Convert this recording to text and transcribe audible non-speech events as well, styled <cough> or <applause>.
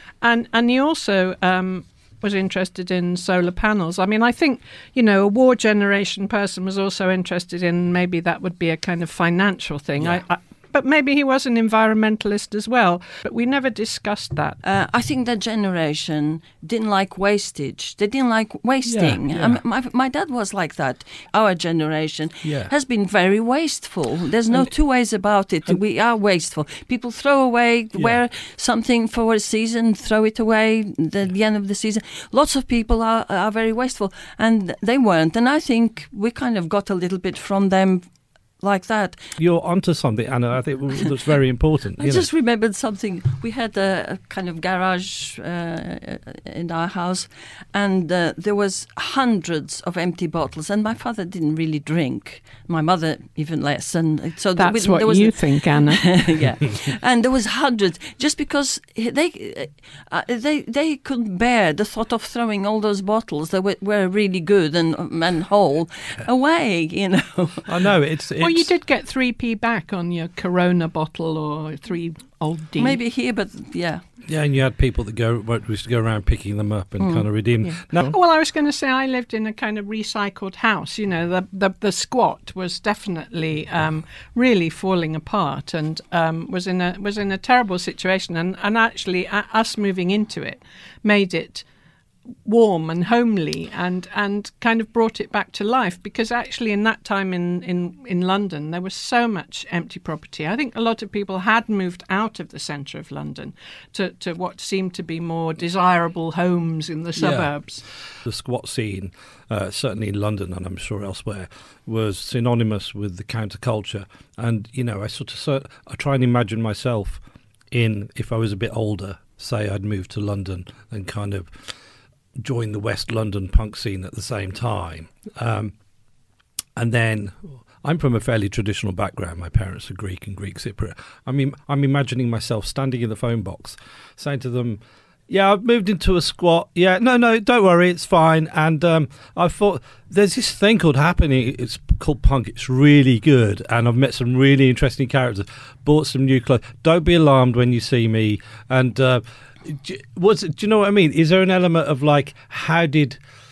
and and he also um, was interested in solar panels. I mean, I think you know a war generation person was also interested in maybe that would be a kind of financial thing. Yeah. I, I, but maybe he was an environmentalist as well. But we never discussed that. Uh, I think that generation didn't like wastage. They didn't like wasting. Yeah, yeah. Um, my, my dad was like that. Our generation Yeah. has been very wasteful. There's no And- two ways about it. we are wasteful. People throw away, wear something for a season, throw it away at the end of the season. Lots of people are, are very wasteful, and they weren't. And I think we kind of got a little bit from them like that. You're onto something, Ana. I think that's very important. <laughs> I you know. just remembered something. We had a, a kind of garage uh, in our house, and uh, there was hundreds of empty bottles. And my father didn't really drink. My mother even less. And so th- That's there what was you think, Ana. <laughs> yeah, and there was hundreds just because they uh, they they couldn't bear the thought of throwing all those bottles that were, were really good and and whole away. You know. I know it's. <laughs> it's well, you did get three p back on your Corona bottle or three old D. Maybe here, but yeah. Yeah, and you had people that go used to go around picking them up and Mm. kind of redeem. Yeah. Now, Well, I was going to say I lived in a kind of recycled house. You know, the the, the squat was definitely um, really falling apart and um, was in a was in a terrible situation. And and actually, uh, us moving into it made it warm and homely and and kind of brought it back to life because actually in that time in in in London there was so much empty property i think a lot of people had moved out of the center of london to to what seemed to be more desirable homes in the Yeah. suburbs the squat scene, uh, certainly in London and I'm sure elsewhere, was synonymous with the counterculture. And you know, I sort of sort, I try and imagine myself in if I was a bit older, say I'd moved to London and kind of joined the West London punk scene at the same time. Um, and then I'm from a fairly traditional background. My parents are Greek and Greek Cypriot. I mean, I'm imagining myself standing in the phone box, saying to them, "Yeah, I've moved into a squat. Yeah, no, no, don't worry, it's fine." And um, I thought there's this thing called happening. It's called punk. It's really good, and I've met some really interesting characters. Bought some new clothes. Don't be alarmed when you see me. And uh, was do you know what I mean? Is there an element of like how did